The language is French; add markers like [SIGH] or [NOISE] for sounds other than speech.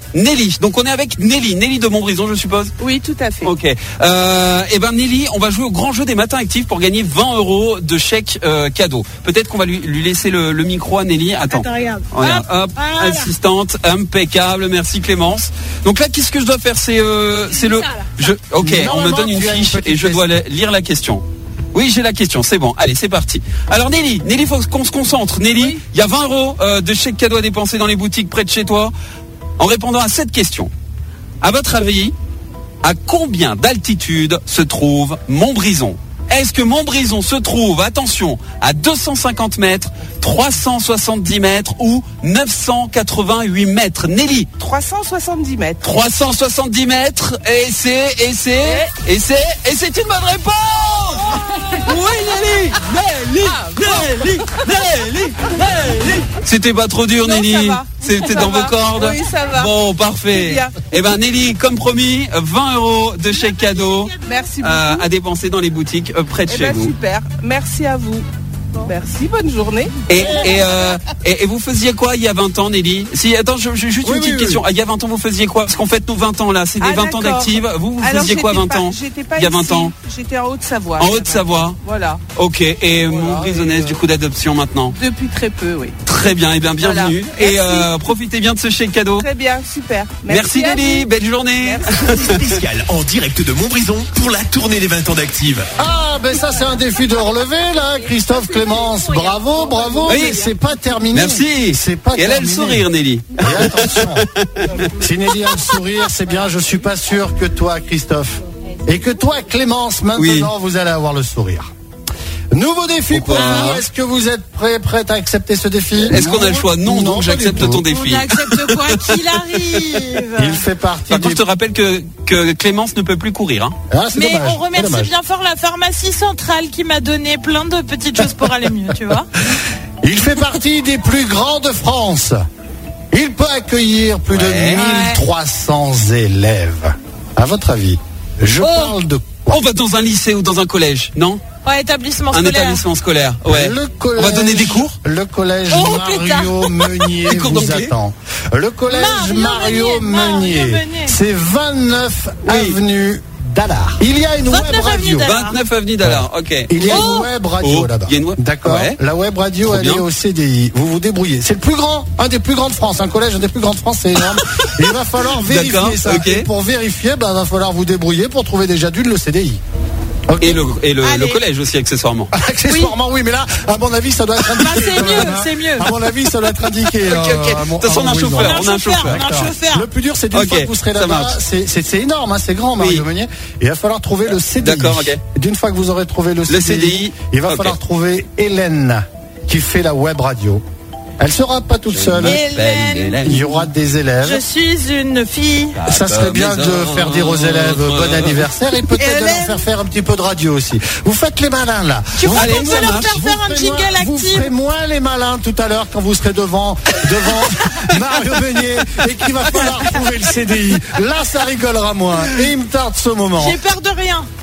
Nelly. Donc on est avec Nelly, Nelly de Montbrison, je suppose. Oui, tout à fait. Ok. Euh, et ben Nelly, on va jouer au grand jeu des matins actifs pour gagner 20 euros de chèque euh, cadeau. Peut-être qu'on va lui, lui laisser le, le micro à Nelly. Attends. Attends, regarde. Voilà, Hop, hop, voilà. assistante, impeccable. Merci Clémence. Donc là, qu'est-ce que je dois faire C'est euh, c'est le. Ça, là. Je, ok. On me Normalement, donne une tu as une fiche petite et je dois la- lire la question. Oui, j'ai la question, c'est bon. Allez, c'est parti. Alors Nelly, Nelly, faut qu'on se concentre. Nelly, il Oui. y a 20 euros euh, de chèque cadeau à dépenser dans les boutiques près de chez toi en répondant à cette question. À votre avis, à combien d'altitude se trouve Montbrison Est-ce que Montbrison se trouve, attention, à 250 mètres, 370 mètres ou 988 mètres Nelly, 370 mètres. 370 mètres, et c'est, et c'est, et c'est, et c'est une bonne réponse Oui Nelly Ah, Nelly Nelly Nelly Nelly C'était pas trop dur Non, Nelly ça va. C'était Ça dans va. vos cordes Oui, ça va. Bon, parfait. C'est bien. Eh ben Nelly, comme promis, 20 euros de chèque cadeau Merci beaucoup. euh, à dépenser dans les boutiques euh, près de Eh chez ben, vous. super. Merci à vous. Merci, bonne journée. Et, et, euh, et- et vous faisiez quoi il y a 20 ans, Nelly Si, attends, je, je- juste Oui, une petite oui, question. Ah, Il y a 20 ans, vous faisiez quoi Parce qu'en fait, nos 20 ans, là, c'est des Ah, 20 ans d'accord. d'active. Vous, vous Alors, faisiez quoi j'étais 20 pas- ans J'étais pas Il y a 20 ici. ans. J'étais en Haute-Savoie. En ça va. Haute-Savoie Voilà. Ok, et mon et, prisonnier euh, du coup d'adoption maintenant. Depuis très peu, oui. Très bien, et bien bienvenue. Voilà. Et euh, profitez bien de ce chèque cadeau. Très bien, super. Merci, à Nelly, vous. belle journée. Merci. [LAUGHS] Spéciale en direct de Montbrison pour la tournée des 20 ans d'Active. Ah, ben ça, c'est un défi de relever, là, Christophe Clémence. Bravo, bravo. Oui. mais c'est pas terminé. Merci. C'est pas et elle a le terminé. sourire, Nelly. Et attention. si Nelly a le sourire, c'est bien. Je suis pas sûr que toi, Christophe, et que toi, Clémence, maintenant, vous allez avoir le sourire. Nouveau défi Pourquoi pour vous. Est-ce que vous êtes prêts, prête à accepter ce défi Est-ce qu'on a le choix Non, donc pas j'accepte du tout. ton défi. On accepte quoi [LAUGHS] qu'il arrive. Il fait partie Par des... contre, je te rappelle que, que Clémence ne peut plus courir. Hein. Ah, c'est Mais dommage, on c'est dommage. remercie bien fort la pharmacie centrale qui m'a donné plein de petites choses pour aller mieux, tu vois. Il fait partie des plus grands de France. Il peut accueillir plus Ouais. de 1300 élèves. À votre avis, je Oh. parle de quoi On va dans un lycée ou dans un collège, non Ouais, établissement Un scolaire. établissement scolaire. Oh, Ouais. Le On collège, va donner des cours Le collège Oh, Mario Meunier Des cours vous d'anglais attend. Le collège Mario, Mario Meunier, Meunier, Mario Meunier. c'est 29 Oui. avenue d'Allard. Il y a une web 29 radio. avenue d'Allard. 29 avenue d'Allard, ok. Il y a Oh. une web radio Oh, là-bas. il y a une web- D'accord. Ouais. La web radio, Trop elle bien. est au CDI. Vous vous débrouillez. C'est le plus grand, un des plus grands de France. Un collège, un des plus grands de France, c'est [LAUGHS] énorme. Il va falloir D'accord, vérifier ça. ok. Et pour vérifier, il va falloir vous débrouiller pour trouver déjà d'une le CDI. Ok. Et le, et le, Allez. le collège aussi, accessoirement. [LAUGHS] Accessoirement, oui. mais là, à mon avis, ça doit être indiqué. Bah, c'est quand mieux, même, hein. c'est mieux. À mon avis, ça doit être indiqué. [LAUGHS] Ok, ok. euh, à mon- De toute façon, à on a un mon- chauffeur, oui, on a un chauffeur. on a un chauffeur. Le plus dur, c'est d'une Ok, fois que vous serez ça là-bas, marche. c'est- c'est c'est énorme, hein, c'est grand, Mario Oui. Meunier. Il va falloir trouver le CDI. D'accord, ok. D'une fois que vous aurez trouvé le CDI, CDI, il va ok. falloir trouver Hélène qui fait la web radio. Elle sera pas toute seule. Hélène. Il y aura des Je élèves. suis une fille. Ah, Ça bah, serait bien de faire dire aux élèves euh, bon anniversaire et peut-être de leur Hélène. faire faire un petit peu de radio aussi. Vous faites les malins là. Tu crois Allez, qu'on peut ça leur marche. faire faire un ferez moins- jingle vous actif ferez moins les malins tout à l'heure quand vous serez devant, [LAUGHS] devant Mario Meunier et qu'il va falloir trouver le CDI. Là, ça rigolera moins. Et il me tarde ce moment. J'ai peur de rien.